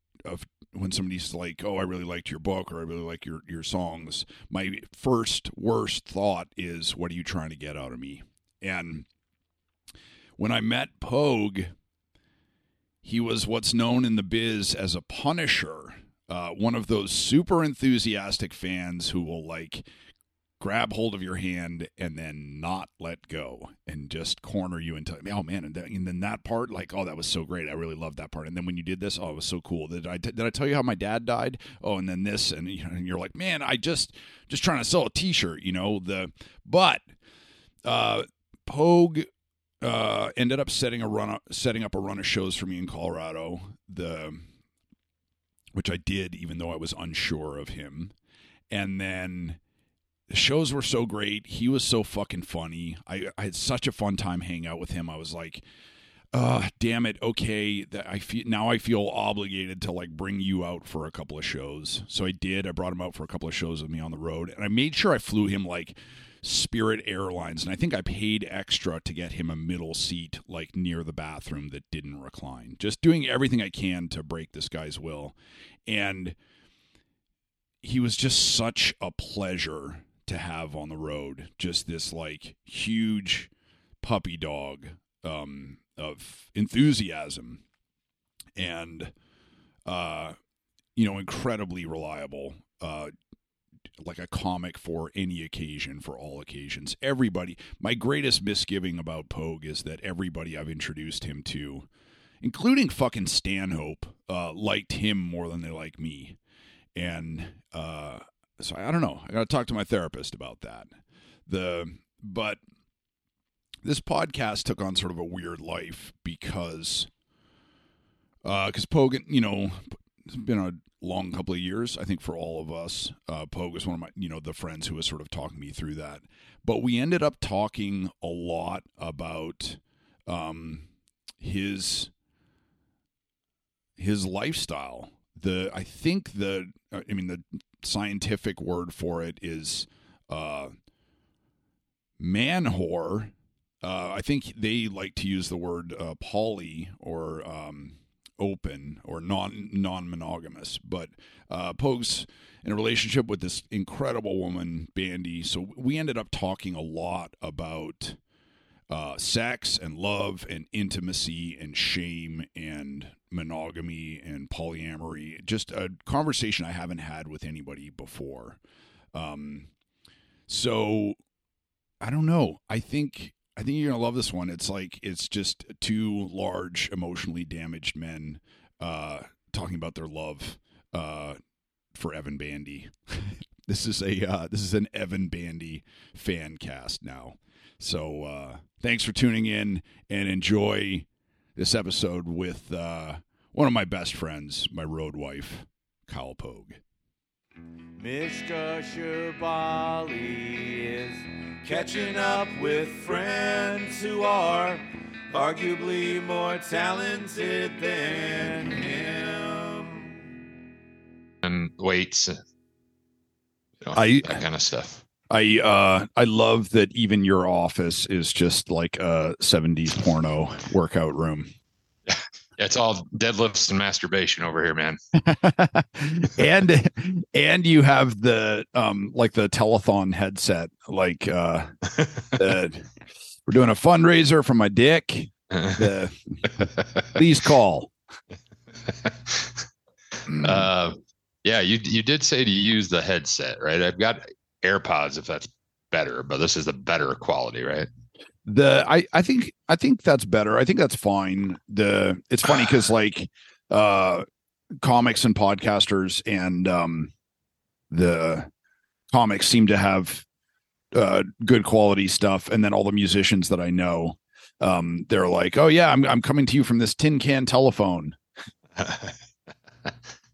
of when somebody's like, "Oh, I really liked your book," or "I really like your your songs," my first worst thought is, "What are you trying to get out of me?" And when I met Pogue, he was what's known in the biz as a punisher. Uh, one of those super enthusiastic fans who will like grab hold of your hand and then not let go and just corner you until oh man and, and, then that part like oh that was so great. I really loved that part. And then when you did this oh it was so cool. Did I did I tell you how my dad died? Oh and then this and, you know, and you're like man I just just trying to sell a t-shirt you know the but uh Pogue uh ended up setting a run setting up a run of shows for me in Colorado the which I did even though I was unsure of him. And then the shows were so great. He was so fucking funny. I, I had such a fun time hanging out with him. I was like, uh, damn it. Okay, that I feel now I feel obligated to like bring you out for a couple of shows. So I did. I brought him out for a couple of shows with me on the road, and I made sure I flew him like Spirit Airlines, and I think I paid extra to get him a middle seat, like near the bathroom that didn't recline. Just doing everything I can to break this guy's will, and he was just such a pleasure to have on the road. Just this like huge puppy dog um, of enthusiasm and uh, you know incredibly reliable. Uh, like a comic for any occasion, for all occasions. Everybody, my greatest misgiving about Pogue is that everybody I've introduced him to, including fucking Stanhope, uh, liked him more than they like me. And uh, so I don't know. I got to talk to my therapist about that. The but this podcast took on sort of a weird life because because uh, Pogue, you know, it's been a long couple of years. I think for all of us, uh, Pogue was one of my, you know, the friends who was sort of talking me through that. But we ended up talking a lot about um, his his lifestyle. The I think the I mean the scientific word for it is uh, man whore. Uh, I think they like to use the word uh, poly or um, open or non non monogamous. But uh, Pogue's in a relationship with this incredible woman, Bandy. So we ended up talking a lot about uh, sex and love and intimacy and shame and monogamy and polyamory. Just a conversation I haven't had with anybody before. Um, so I don't know. I think I think you're gonna love this one. It's like it's just two large, emotionally damaged men uh, talking about their love uh, for Evan Bandy. this is a uh, this is an Evan Bandy fan cast now. So uh, thanks for tuning in and enjoy this episode with uh, one of my best friends, my road wife, Kyle Pogue. Mishka Shubaly is catching up with friends who are arguably more talented than him. And weights, you know, I- that kind of stuff. I uh I love that even your office is just like a 70s porno workout room. It's all deadlifts and masturbation over here, man. and and you have the um like the telethon headset like uh the, we're doing a fundraiser for my dick. The, please call. uh, yeah, you you did say to use the headset, right? I've got AirPods if that's better, but this is the better quality, right? the I I think I think that's better. I think that's fine. The it's funny because like uh comics and podcasters and um the comics seem to have uh good quality stuff and then all the musicians that I know um, they're like, "Oh yeah, I'm I'm coming to you from this tin can telephone."